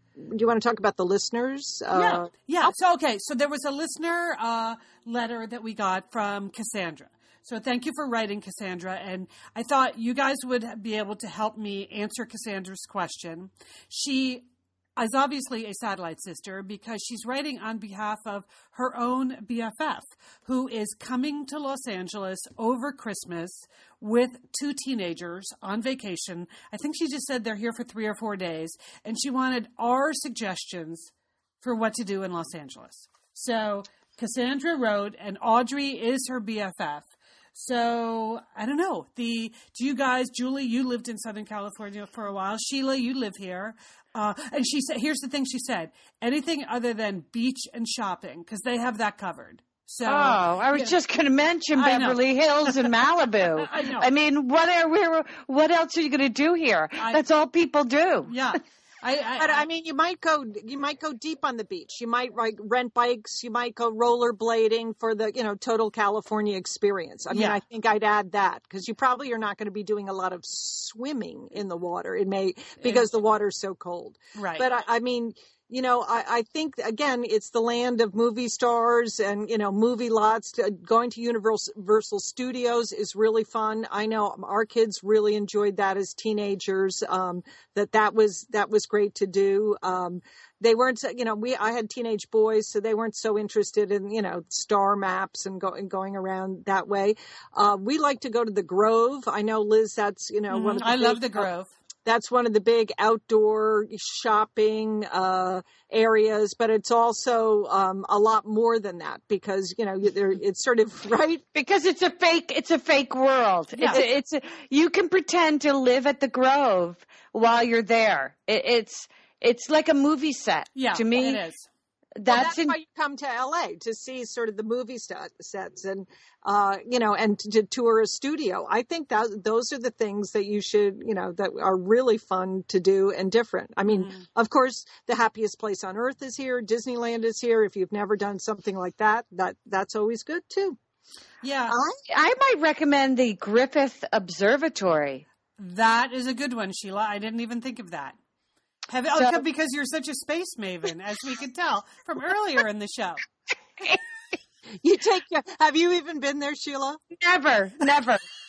do you want to talk about the listeners? yeah Uh, yeah. So okay. So there was a listener uh, letter that we got from Cassandra. So thank you for writing, Cassandra. And I thought you guys would be able to help me answer Cassandra's question. She is obviously a satellite sister because she's writing on behalf of her own BFF, who is coming to Los Angeles over Christmas with two teenagers on vacation. I think she just said they're here for three or four days, and she wanted our suggestions for what to do in Los Angeles. So Cassandra wrote, and Audrey is her BFF. So I don't know. The do you guys, Julie, you lived in Southern California for a while. Sheila, you live here. Uh, and she said, here's the thing she said: anything other than beach and shopping, because they have that covered. So Oh, I was yeah. just going to mention Beverly Hills and Malibu. I know. I mean, what are we? What else are you going to do here? I- That's all people do. yeah. I, I, But I mean, you might go. You might go deep on the beach. You might like rent bikes. You might go rollerblading for the you know total California experience. I mean, Yeah. I think I'd add that because you probably are not going to be doing a lot of swimming in the water. It may because the water's so cold. right. But I, I mean, you know, I, I think again, it's the land of movie stars and you know, movie lots. To, going to Universal, Studios is really fun. I know our kids really enjoyed that as teenagers. Um, that that was that was great to do. Um, they weren't, you know, we I had teenage boys, so they weren't so interested in you know star maps and, go, and going around that way. Uh, we like to go to the Grove. I know Liz, that's you know one of Mhm. the I love the uh, Grove. That's one of the big outdoor shopping uh, areas, but it's also um, a lot more than that because you know there, it's sort of right. Because it's a fake, it's a fake world. Yeah. It's, a, it's a, you can pretend to live at the Grove while you're there. It, it's, it's like a movie set Yeah, to me. it is. That's, well, that's in, why you come to LA to see sort of the movie st- sets and uh, you know and to, to tour a studio. I think that those are the things that you should you know that are really fun to do and different. I mean, Mhm. of course, the happiest place on earth is here. Disneyland is here. If you've never done something like that, that that's always good too. Yeah, I, I might recommend the Griffith Observatory. that is a good one, Sheila. I didn't even think of that. Have, oh, So- because you're such a space maven, as we could tell from earlier in the show. You take your, have you even been there, Sheila? Never, never.